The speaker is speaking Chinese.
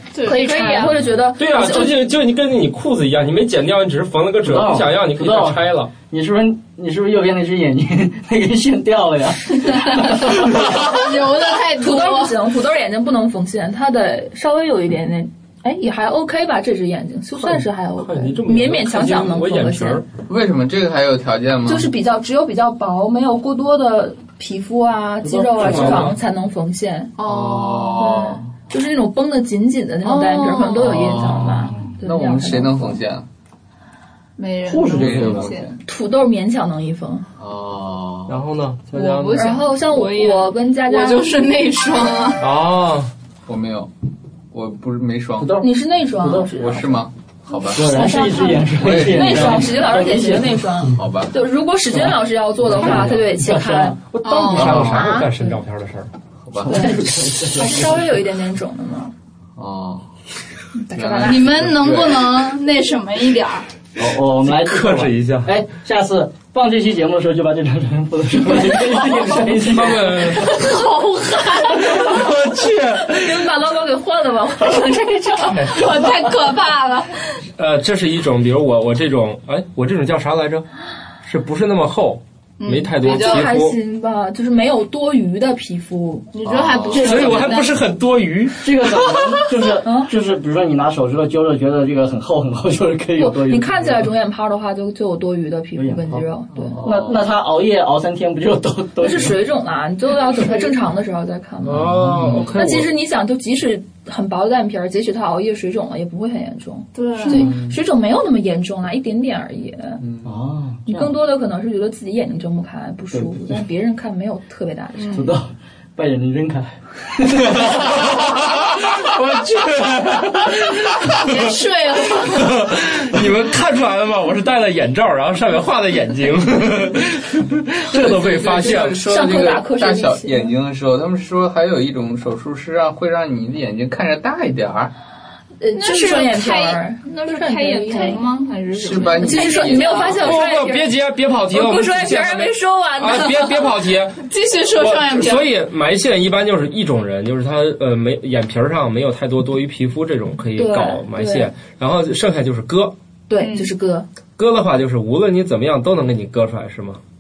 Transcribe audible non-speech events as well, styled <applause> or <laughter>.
对可以可以拆，啊或。者觉得 <laughs> 对啊，这就就你跟你裤子一样，你没剪掉，你只是缝了个褶，不知道不想要你可以再拆了。你是不是你是不是右边那只眼睛那根线掉 <laughs> 了呀？揉的太土 <laughs> 多豆，不行，土豆眼睛不能缝线，它得稍微有一点点，哎，也还 OK 吧，这只眼睛就算是还 OK，哎你这么勉勉强强能我缝眼个皮线儿，， <laughs> 为什么这个还有条件吗？就是比较只有比较薄，没有过多的皮肤啊、肌肉啊、脂肪才能缝线，哦，就是那种绷得紧紧的那种单眼皮儿，可能都有印象吧。对那我们谁能缝线啊？没人护士就这可以个了缝。线土豆勉强能一缝，哦，然后呢？佳佳我不然行，后像我我也我跟佳佳我就是内双啊，哦，我没有，我不是没土双，豆，你是内土双，啊豆是我是吗？好吧，果然是一只眼，是一只眼内睛。双，史军老师得学内双。好吧，就如果史军老师要做的话，他就得切啊开，哦我当哦啥有啊啥时候干神照片的事儿？好吧，还是稍微有一点点肿的嘛。哦，嘎巴拉你们能不能那什么一点儿？我我我们来 <laughs> 克制一 <laughs> 下。哎，下次放这期节目的时候就把这张照片放到上面，一 <laughs> 下。他们我去，你们把 logo 给换了吧，换成这张。我太可怕了， <laughs> 呃，这是一种，比如我我这种，哎，我这种叫啥来着？是不是那么厚，嗯没太多比皮较就还肤，行吧，就是没有多余的皮肤。你这还不是所以我还不是很多余。这个怎么就是嗯就是，比如说你拿手指头揪着，觉得这个很厚很厚，就是可以有多余。哦你看起来肿眼泡的话，就就有多余的皮肤跟肌肉，对。那哦那他熬夜熬三天不就都都不 <laughs> 是水肿啦，你就要等它正常的时候再看嘛。哦，OK，那其实你想，就即使很薄的单眼皮儿，即使它熬夜水肿了，也不会很严重。对对，啊水肿没有那么严重啊啦，一点点而已。哦，你更多的可能是觉得自己眼睛睁不开，不舒服，但别人看没有特别大的事。土豆把眼睛睁开，我去。别睡了， <laughs> 你们看出来了吗？我是戴了眼罩，然后上面画的眼 <laughs> 睛，这都被发现了。说这个大小眼睛的时候，他们说还有一种手术是让会让你的眼睛看着大一点儿，呃，那就是双眼皮开儿，那是开眼瞳吗？还是什是么？吧？你其实说你没有哦发现哦不我双眼不，皮别儿，急，啊别跑题了。我我不们双眼皮儿现在还还没说完啊，呢。别别跑题。继续说双眼皮儿所以埋线一般就是一种人，就是他呃没眼皮儿上没有太多多余皮肤这种可以对搞埋线，然后剩下就是割。 <laughs> 对，就是割，割的话，就是无论你怎么样都能给你割出来，是吗？